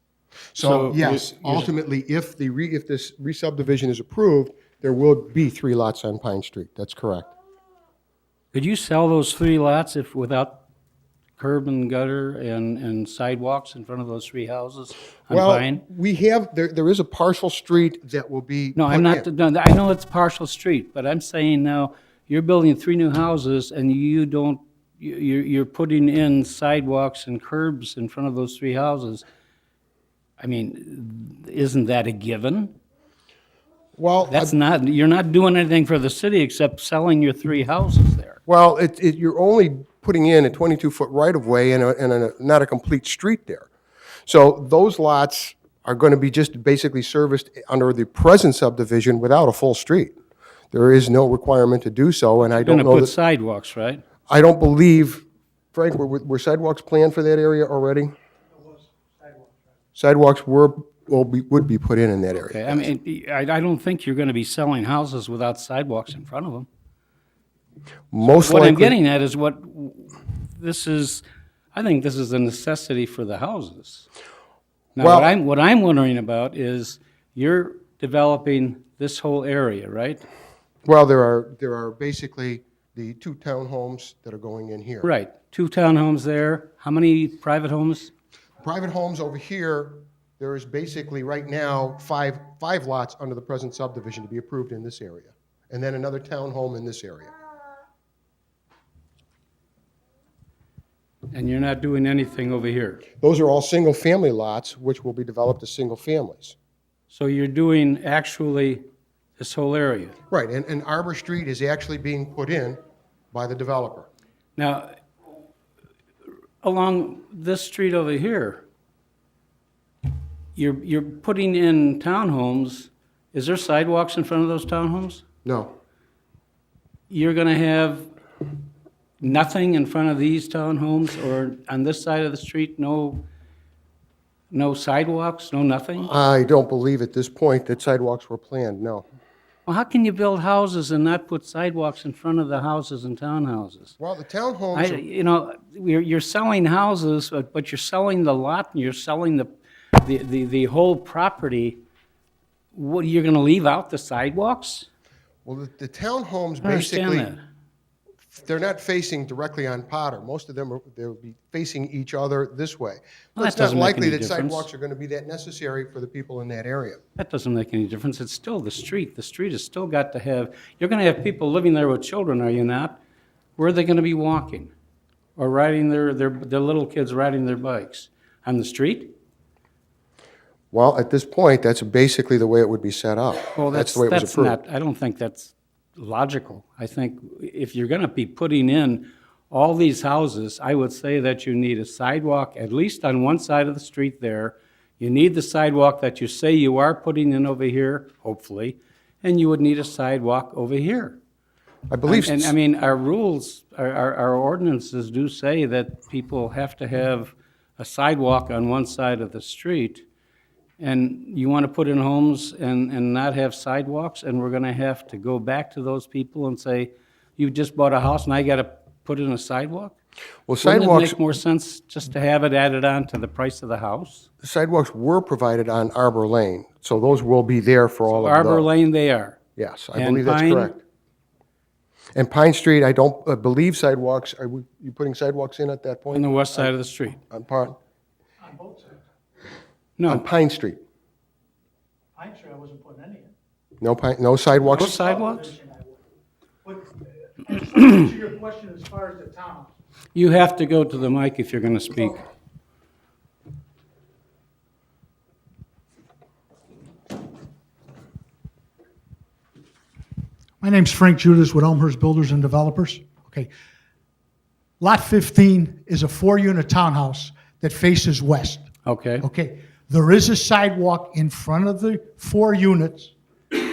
So So yes, ultimately, if the re, if this re-subdivision is approved, there will be three lots on Pine Street. That's correct. Could you sell those three lots if, without curb and gutter and, and sidewalks in front of those three houses on Well, Pine? we have, there, there is a partial street that will be. No, I'm put not, in. no, I know it's partial street, but I'm saying now, you're building three new houses and you don't, you, you're, you're putting in sidewalks and curbs in front of those three houses. I mean, isn't that a given? Well, uh, I- That's not, you're not doing anything for the city except selling your three houses there. well, it, it, you're only putting in a twenty-two foot right-of-way and a, and a, not a complete street there. So those lots are gonna be just basically serviced under the present subdivision without a full street. There is no requirement to do so, and I don't Gonna know put that, sidewalks, right? I don't believe, Frank, were, were sidewalks planned for that area already? Sidewalks were, will be, would be put in in that area. Okay, I mean, I, I don't think you're gonna be selling houses without sidewalks in front of them. Most What I'm likely, getting at is what, this is, I think this is a necessity for the houses. Now, Well- what I'm, what I'm wondering about is, you're developing this whole area, right? well, there are, there are basically the two townhomes that are going in here. Right, two townhomes there, how many private homes? Private homes over here, there is basically right now five, five lots under the present subdivision to be approved in this area. And then another townhome in this area. And you're not doing anything over here. Those are all single-family lots, which will be developed as single families. So you're doing actually this whole area. Right, and, and Arbor Street is actually being put in by the developer. Now, along this street over here, you're, you're putting in townhomes. Is there sidewalks in front of those townhomes? No. You're gonna have nothing in front of these townhomes or on this side of the street, no, no sidewalks, no nothing? I don't believe at this point that sidewalks were planned, no. Well, how can you build houses and not put sidewalks in front of the houses and townhouses? Well, the I, townhomes, are- you know, you're, you're selling houses, but, but you're selling the lot and you're selling the, the, the, the whole property. What, you're gonna leave out the sidewalks? well, the- the townhomes I understand basically, that. they're not facing directly on Potter. Most of them are, they'll be facing each other this way. Well, that It's not doesn't make likely any that difference. sidewalks are going to be that necessary for the people in that area. That doesn't make any difference. It's still the street. The street has still got to have, you're gonna have people living there with children, are you not? Where are they gonna be walking? Or riding their, their, their little kids riding their bikes? On the street? Well, at this point, that's basically the way it would be set up. Well, That's that's, the way it was that's approved. not, I don't think that's logical. I think if you're gonna be putting in all these houses, I would say that you need a sidewalk, at least on one side of the street there. You need the sidewalk that you say you are putting in over here, hopefully, and you would need a sidewalk over here. I believe, And I s- mean, our rules, our, our our ordinances do say that people have to have a sidewalk on one side of the street. And you want to put in homes and, and not have sidewalks, and we're going to have to go back to those people and say, you just bought a house and I got to put in a sidewalk? well, Wouldn't it sidewalks, make more sense just to have it added on to the price of the house? sidewalks were provided on Arbor Lane, so those will be there for all of those. Arbor Lane, they are. Yes, I And believe that's Pine- correct. And Pine Street, I don't uh, believe sidewalks, are we- you putting sidewalks in at that On point? the west side of the street. On Pine, on No, Pine Street? Pine Street, I wasn't putting any in. No pine, no no sidewalks? sidewalks? But uh, to your question as far as the town, You have to go to the mic if you're going to speak. My name's Frank Judas with Elmhurst Builders and Developers. Okay. Lot 15 is a four-unit townhouse that faces west. Okay? Okay, there is a sidewalk in front of the four units